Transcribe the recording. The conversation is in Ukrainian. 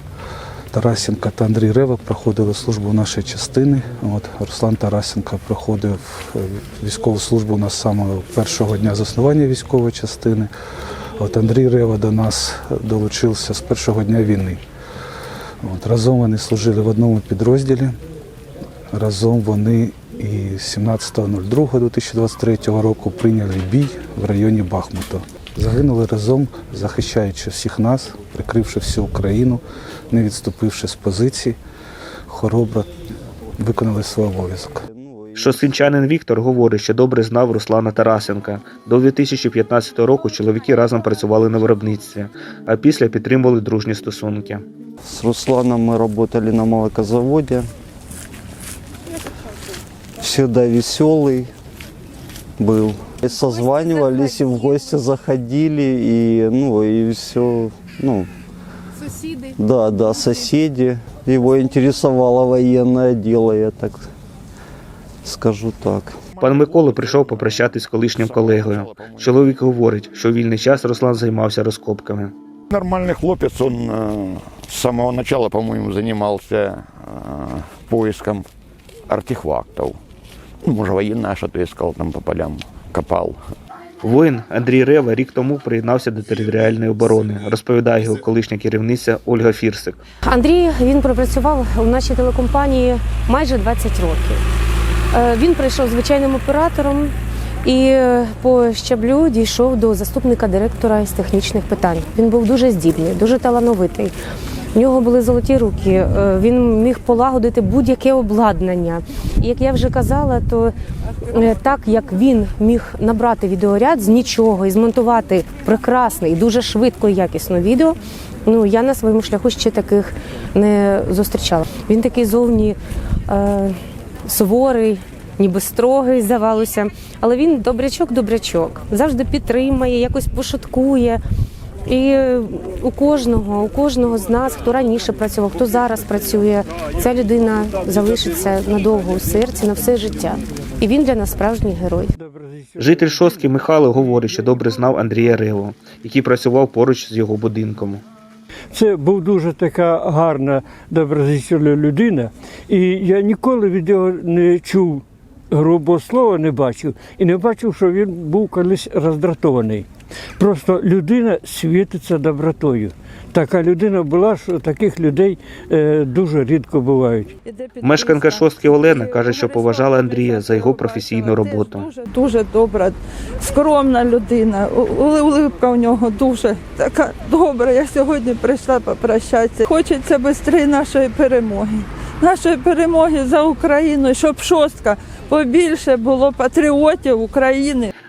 Тарасенко та Андрій Рева проходили службу в нашій частини. От, Руслан Тарасенко проходив е, військову службу з самого першого дня заснування військової частини. От Андрій Рева до нас долучився з першого дня війни. От, разом вони служили в одному підрозділі. Разом вони і 17.02.2023 року прийняли бій в районі Бахмута. Загинули разом, захищаючи всіх нас, прикривши всю Україну, не відступивши з позицій, хоробро виконали свій обов'язок. Шосткинчанин Віктор говорить, що добре знав Руслана Тарасенка. До 2015 року чоловіки разом працювали на виробництві, а після підтримували дружні стосунки. С Русланом мы работали на молокозаводе. Всегда веселый был. И созванивались, и в гости заходили, и, ну, и все, ну, Соседи? да, да, соседи. Его интересовало военное дело, я так скажу так. Пан Микола прийшов попрощатись з колишнім колегою. Чоловік говорить, що вільний час Руслан займався розкопками. Нормальний хлопець он е, з самого початку, по-моєму, займався е, поиском артефактів. Ну, может, военное что-то искал там по полям, копал. Воїн Андрій Рева рік тому приєднався до територіальної оборони, розповідає його колишня керівниця Ольга Фірсик. Андрій він пропрацював у нашій телекомпанії майже 20 років. Е, Він прийшов звичайним оператором і по щаблю дійшов до заступника директора із технічних питань. Він був дуже здібний, дуже талановитий. У нього були золоті руки. е, Він міг полагодити будь-яке обладнання. І як я вже казала, то е, так як він міг набрати відеоряд з нічого і змонтувати прекрасне і дуже швидко і якісно відео. Ну я на своєму шляху ще таких не зустрічала. Він такий зовні е, суворий, ніби строгий, здавалося. Але він добрячок-добрячок, завжди підтримає, якось пошуткує. І у кожного, у кожного з нас, хто раніше працював, хто зараз працює, ця людина залишиться надовго у серці на все життя. І він для нас справжній герой. Житель Шостки Михайло говорить, що добре знав Андрія Реву, який працював поруч з його будинком. Це був дуже така гарна, доброзичлива людина. І я ніколи від нього не чув грубого слова, не бачив. І не бачив, що він був колись роздратований. Просто людина світиться добротою. Така людина була, що таких людей е, дуже рідко бувають. Мешканка Шостки Олена каже, що поважала Андрія за його професійну роботу. Дуже, дуже добра, скромна людина. Улипка у нього дуже така добра. Я сьогодні прийшла попрощатися. Хочеться швидше нашої перемоги. Нашої перемоги за Україну, щоб шостка побільше було патріотів України.